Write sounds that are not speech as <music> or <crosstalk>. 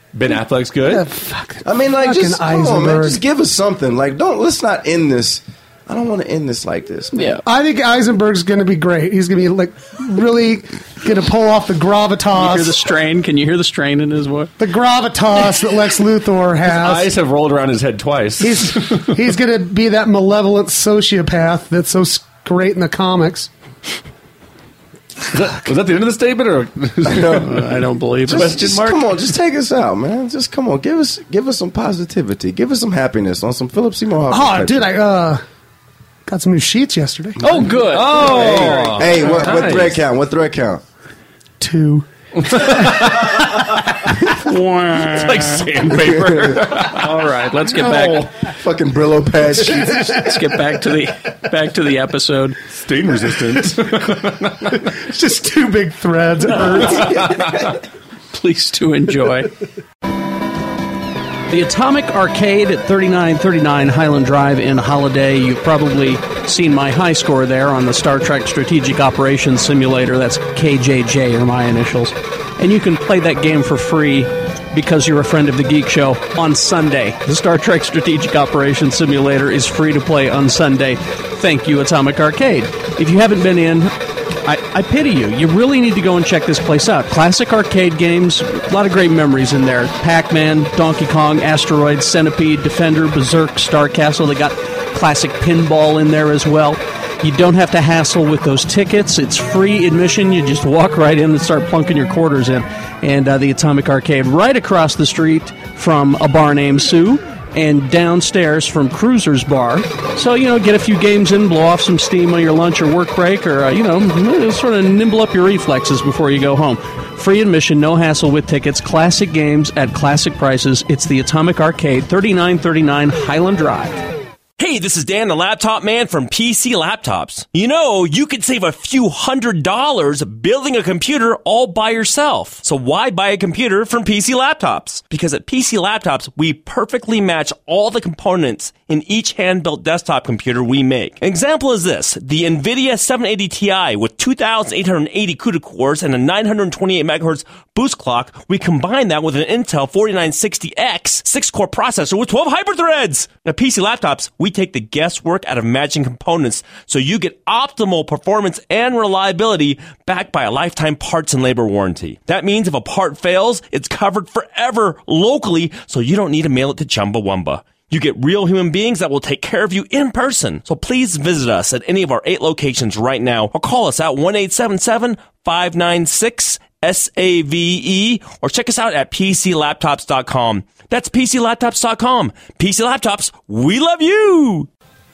Ben Affleck's good. I mean, like, Fucking just come on, man. Eisenberg. Just give us something. Like, don't let's not end this. I don't want to end this like this. Man. Yeah. I think Eisenberg's going to be great. He's going to be like really going to pull off the Can you hear gravitas, the the, strain? Can you hear the strain in his voice? gravitas that Lex Luthor Eyes has. have rolled around his head twice. He's <laughs> he's going to be that malevolent sociopath that's so s- great in the comics. Is that- <laughs> was that the end of the statement, <laughs> or I don't believe it. Just, just come on, just take us out, man. Just come on, give us give us some positivity, give us some happiness on some Philip Seymour Hoffman. Oh, type shit. dude, I uh, got some new sheets yesterday. Oh, good. Oh, hey, hey, what, what Nice. thread count? What thread count? Two. it's like sandpaper. <laughs> All right, let's get back. Fucking Brillo pad sheets. <laughs> Let's get back to the back to the episode. Stain resistant. It's <laughs> just two big threads. It hurts. <laughs> Please to enjoy. The Atomic Arcade at 3939 Highland Drive in Holiday. You've probably seen my high score there on the Star Trek Strategic Operations Simulator. That's KJJ, are my initials. And you can play that game for free because you're a friend of the Geek Show on Sunday. The Star Trek Strategic Operations Simulator is free to play on Sunday. Thank you, Atomic Arcade. If you haven't been in, I, I pity you. You really need to go and check this place out. Classic arcade games, a lot of great memories in there. Pac Man, Donkey Kong, Asteroid, Centipede, Defender, Berserk, Star Castle. They got classic pinball in there as well. You don't have to hassle with those tickets. It's free admission. You just <laughs> walk right in and start plunking your quarters in. And uh, the Atomic Arcade, right across the street from a bar named Sue and downstairs from Cruiser's Bar. So, you know, get a few games in, blow off some steam on your lunch or work break, or, uh, you know, sort of nimble up your reflexes before you go home. Free admission, no hassle with tickets, classic games at classic prices. It's the Atomic Arcade, 3939 Highland Drive. Hey, this is Dan the Laptop Man from PC Laptops. You know, you could save a few hundred dollars building a computer all by yourself. So why buy a computer from PC Laptops? Because at PC Laptops, we perfectly match all the components in each hand-built desktop computer we make. An example is this, the NVIDIA 780 Ti with 2,880 CUDA cores and a 928 megahertz boost clock. We combine that with an Intel 4960X 6-core processor with 12 hyperthreads. Now, PC laptops, we take the guesswork out of matching components so you get optimal performance and reliability backed by a lifetime parts and labor warranty. That means if a part fails, it's covered forever locally so you don't need to mail it to Chumbawamba. You get real human beings that will take care of you in person. So please visit us at any of our eight locations right now or call us at 1 877 596 SAVE E or check us out at PCLaptops.com. That's PCLaptops.com. PC Laptops, we love you!